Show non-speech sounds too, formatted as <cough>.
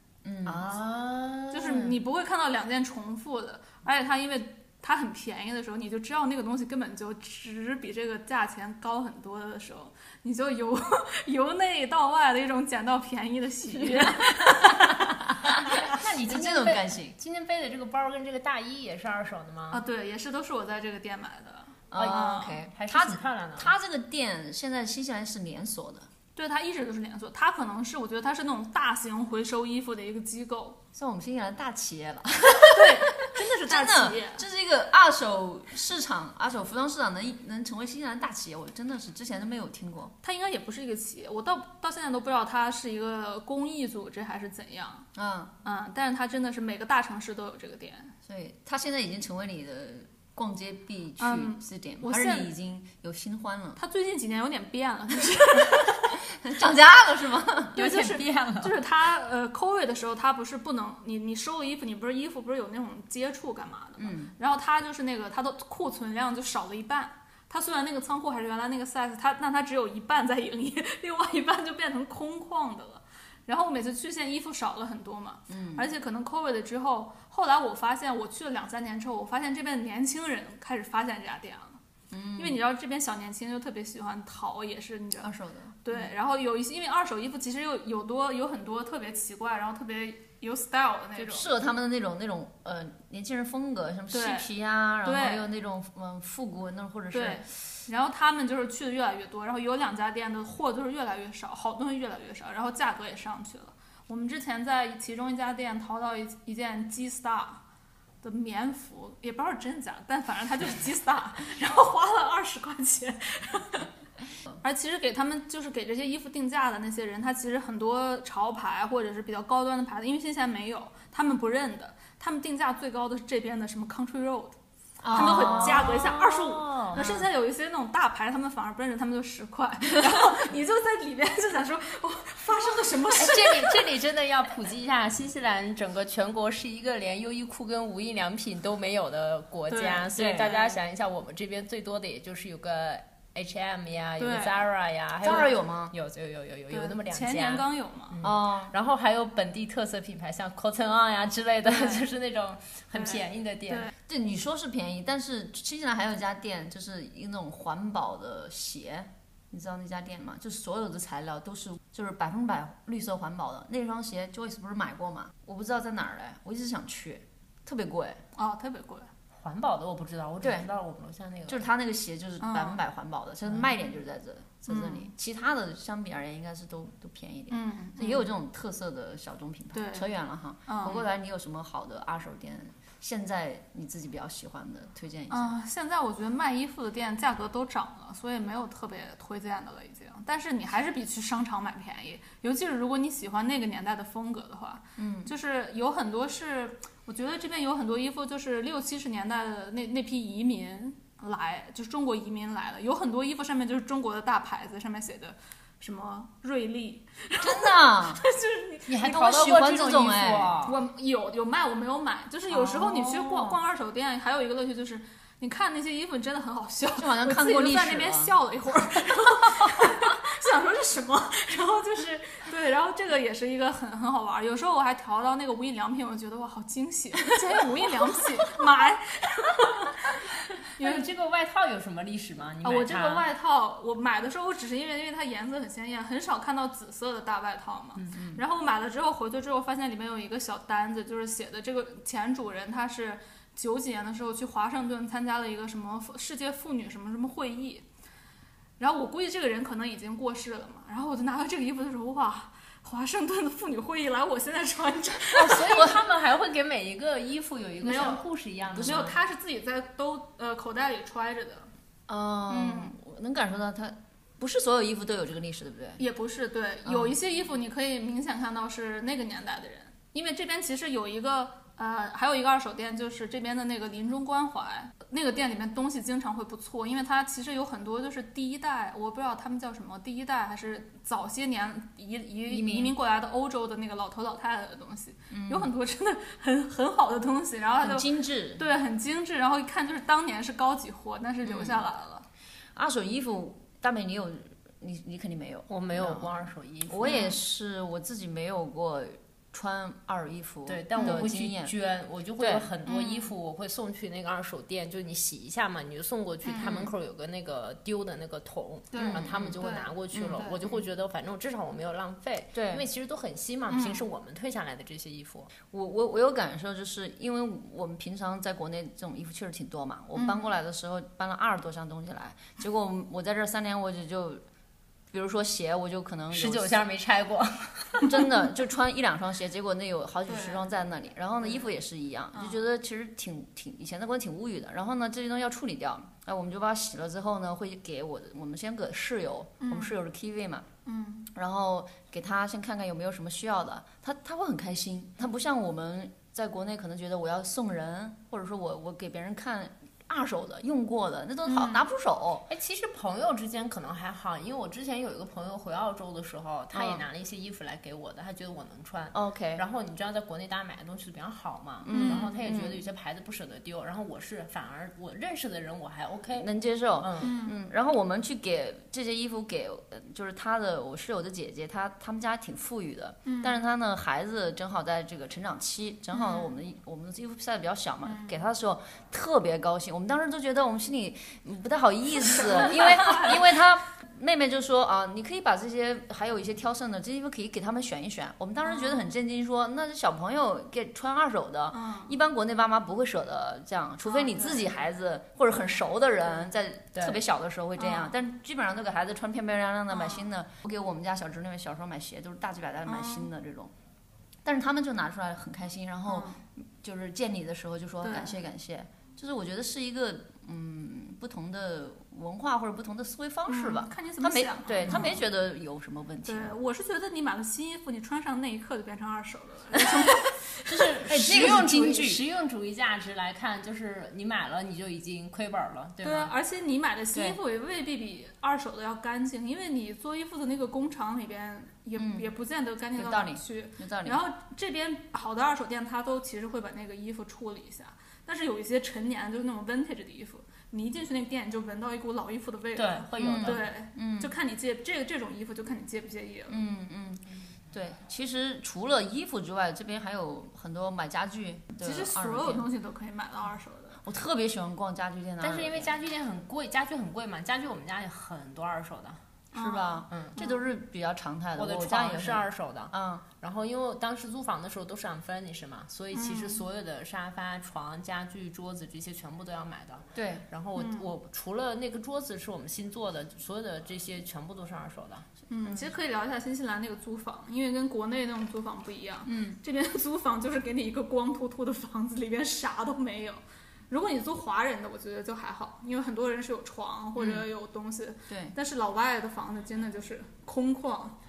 嗯啊就是你不会看到两件重复的，而且它因为它很便宜的时候，你就知道那个东西根本就值比这个价钱高很多的时候，你就由 <laughs> 由内到外的一种捡到便宜的喜悦。那你就今这天种背感性。今天背的这个包跟这个大衣也是二手的吗？啊，对，也是都是我在这个店买的。啊啊，OK，嗯还是他挺漂亮的。他这个店现在新西兰是连锁的，对，它一直都是连锁，它可能是我觉得它是那种大型回收衣服的一个机构，像我们新西兰大企业了。真的是大真企的业，。这是一个二手市场，二手服装市场能能成为新西兰大企业，我真的是之前都没有听过。它应该也不是一个企业，我到到现在都不知道它是一个公益组织还是怎样。嗯，嗯，但是它真的是每个大城市都有这个店。所以它现在已经成为你的逛街必去嗯之点，我还是现你已经有新欢了，它最近几年有点变了，就是涨价了是 <laughs> 吗？有就点是变了，就是它呃 COVID 的时候，它不是不能你你收了衣服，你不是衣服不是有那种接触干嘛的吗？然后它就是那个它的库存量就少了一半。它虽然那个仓库还是原来那个 size，它那它只有一半在营业， <laughs> 另外一半就变成空旷的了。然后我每次去，现在衣服少了很多嘛，嗯，而且可能 COVID 之后，后来我发现我去了两三年之后，我发现这边的年轻人开始发现这家店了，因为你知道这边小年轻就特别喜欢淘，也是你知道二手的，对，然后有一些，因为二手衣服其实有有多有很多特别奇怪，然后特别有 style 的那就种。适合他们的那种那种呃年轻人风格，什么嬉对皮啊，然后对又那种嗯复古那种或者是对，然后他们就是去的越来越多，然后有两家店的货就是越来越少，好东西越来越少，然后价格也上去了。我们之前在其中一家店淘到一一件 G Star 的棉服，也不知道是真假，但反正它就是 G Star，然 <laughs> 后花了二十块钱。 <laughs> 而其实给他们就是给这些衣服定价的那些人，他其实很多潮牌或者是比较高端的牌子，因为现在没有，他们不认的，他们定价最高的是这边的什么 Country Road，他啊哦们会价格一下二十五，那剩嗯下有一些那种大牌，他们反而不认识，他们就十块， <laughs> 然后你就在里边就想说，哦，发生了什么事？哎这里这里真的要普及一下，新西兰整个全国是一个连优衣库跟无印良品都没有的国家，对所以对大家想一下，我们这边最多的也就是有个 H&M 呀，有个对 Zara 呀，还有 Zara 有吗？有有有有有哎有对那么两前年家。嗯刚有嘛，哦，然后还有本地特色品牌，像 Cotton On 呀之类的，对就是那种很对便宜的店。对对，你说是便宜，但是新西兰还有一家店，就是一那种环保的鞋，你知道那家店吗？就是所有的材料都是就是百分百绿色环保的。那双鞋 Joyce 不是买过吗？我不知道在哪儿嘞，我一直想去，特别贵。哦，特别贵，环保的我不知道，我只对知道我们楼下那个。就是它那个鞋就是嗯百分百环保的，它的卖点就是在这，在这里。其他的相比而言，应该是都都便宜点。嗯也有这种特色的小众品牌。对扯远了哈。嗯回过来，你有什么好的二手店？现在你自己比较喜欢的，推荐一下。嗯，现在我觉得卖衣服的店价格都涨了，所以没有特别推荐的了已经。但是你还是比去商场买便宜，尤其是如果你喜欢那个年代的风格的话，嗯，就是有很多是，我觉得这边有很多衣服就是六七十年代的那那批移民来，就是中国移民来了，有很多衣服上面就是中国的大牌子，上面写的什么瑞丽，真的， <laughs> 你还你淘好到喜过欢种这衣种服哎啊？我有有卖，我没有买。就是有时候你去逛、哦逛二手店，还有一个乐趣就是。你看那些衣服真的很好笑，就好像我看自己过就历史在那边了笑了一会儿，然后 <laughs> 想说这什么，然后就是对，然后这个也是一个很很好玩儿。有时候我还调到那个无印良品，我觉得哇，好惊喜，竟然有无印良品买啊！那你这个外套有什么历史吗？你买哦我这它 <laughs> 个外套我买的时候，我只是因为因为它颜色很鲜艳，很少看到紫色的大外套嗯嘛。然后我买了之后回去之后，发现里面有一个小单子，就是写的这个前主人他是。九几年的时候去华盛顿参加了一个什么世界妇女什么什么会议，然后我估计这个人可能已经过世了嘛，然后我就拿到这个衣服的时候，哇，华盛顿的妇女会议来，我现在穿 <laughs> 着，哦，所以他们还会给每一个衣服有一个没有像故事一样的吗，没有，他是自己在兜呃口袋里揣着的，嗯，我能感受到它不是所有衣服都有这个历史，对不对？也不是对，嗯有一些衣服你可以明显看到是那个年代的人，因为这边其实有一个呃，还有一个二手店，就是这边的那个临终关怀那个店里面东西经常会不错，因为它其实有很多就是第一代，我不知道他们叫什么，第一代还是早些年移移移民嗯移民过来的欧洲的那个老头老太太的东西， <laughs> 有很多真的很很好的东西，然后它很就精致。对很精致，然后一看就是当年是高级货，但是留嗯下来了。二手衣服，大美你有，你你肯定没有。嗯我没有过二手衣服，我也是，我自己没有过穿二手衣服对，但我嗯的会去经验。捐，我就会有对很多衣服，我会送去那个二手店，就你洗一下嘛，你就送过去，他门口有个那个丢的那个桶，对然后他们就会对拿过去嗯了对，我就会觉得反正至少我没有浪费，对因为其实都很新嘛，平时我们退下来的这些衣服，我我我有感受，就是因为我们平常在国内这种衣服确实挺多嘛。我嗯搬过来的时候搬了二十多箱东西来，结果我我在这儿三年我也就，比如说鞋，我就嗯可能有十九箱没拆过， <laughs> 真的就穿一两双鞋，结果那有好几十对嗯双在那里。然后呢，衣服也是一样，就觉得其实挺挺以前在国内挺无语的。然后呢，这些东西要处理掉，哎，我们就把它洗了之后呢，会给我的我们先给室友，我们室友是 Kiwi 嘛，嗯，然后给他先看看有没有什么需要的，他他会很开心，他不像我们在国内可能觉得我要送人，或者说我我给别人看。二手的、用过的，那都嗯好、拿不手。哎，其实朋友之间可能还好，因为我之前有一个朋友回澳洲的时候，他也嗯拿了一些衣服来给我的，他觉得我能穿。 OK，然后你知道在国内大家买的东西比较好嘛，然后他也觉得有些牌子不舍得丢，然后我是反而我认识的人我还 OK，能接受。嗯嗯，然后我们去给这些衣服给，呃就是他的我室友的姐姐，她他们家挺富裕的，嗯但是她呢孩子嗯正好在这个成长期，正好我们的、我们的衣服晒的比较小嘛，给她的时候特别高兴，我们当时就觉得我们心里嗯不太好意思， <laughs> 因为因为他妹妹就说啊，你可以把这些还有一些挑剩的这些衣服可以给他们选一选。我们当时觉得很震惊说，那小朋友给穿二手的，嗯，一般国内爸妈不会舍得这样，除非你自己孩子或者很熟的人在啊对特别小的时候会这样嗯，但基本上都给孩子穿漂漂亮亮的，嗯买新的。我给我们家小侄女小时候买鞋都是大几百的买新的这种，但是他们就拿出来很开心，然后就是见你的时候就说嗯对感谢感谢，就是我觉得是一个嗯不同的文化或者不同的思维方式吧嗯。看你怎他么没想。嗯对他没觉得有什么问题，对，我是觉得你买了新衣服，你穿上那一刻就变成二手的了。哎，实这个用是经经济济实用主义价值来看，就是你买了你就已经亏本了，对对啊吗？，而且你买的新衣服也未必比二手的要干净，因为你做衣服的那个工厂里边也、嗯也不见得干净到有哪道儿理去。有道理然。后这边好的二手店，它都其实会把那个衣服处理一下，但是有一些陈年就是那种 vintage 的衣服，你一进去那个店，你就闻到一股老衣服的味对道。，会有嗯的。对，嗯就看你介这个这种衣服，就看你介不介意了。嗯嗯，对，其实除了衣服之外，这边还有很多买家具的其实所二手有店。东西都可以买到二手的。我特别喜欢逛家具店的啊二但手店，是因为家具店很贵，家具很贵嘛，家具我们家也很多二手的，是吧？嗯，哦这都是比较常态的。我的嗯我家床也也是二手的。嗯，然后因为我当时租房的时候都是按 furnish 嘛，所以其实所有的沙发、床、家具、桌子这些全部都要买的。对，然后我、嗯我除了那个桌子是我们新做的，所有的这些全部都是二手的。嗯，其实可以聊一下新西兰那个租房，因为跟国内那种租房不一样。嗯，这边租房就是给你一个光秃秃的房子，里边啥都没有。如果你租华人的，我觉得就还好，因为很多人是有床或者有东西，对，但是老外的房子真的就是空旷。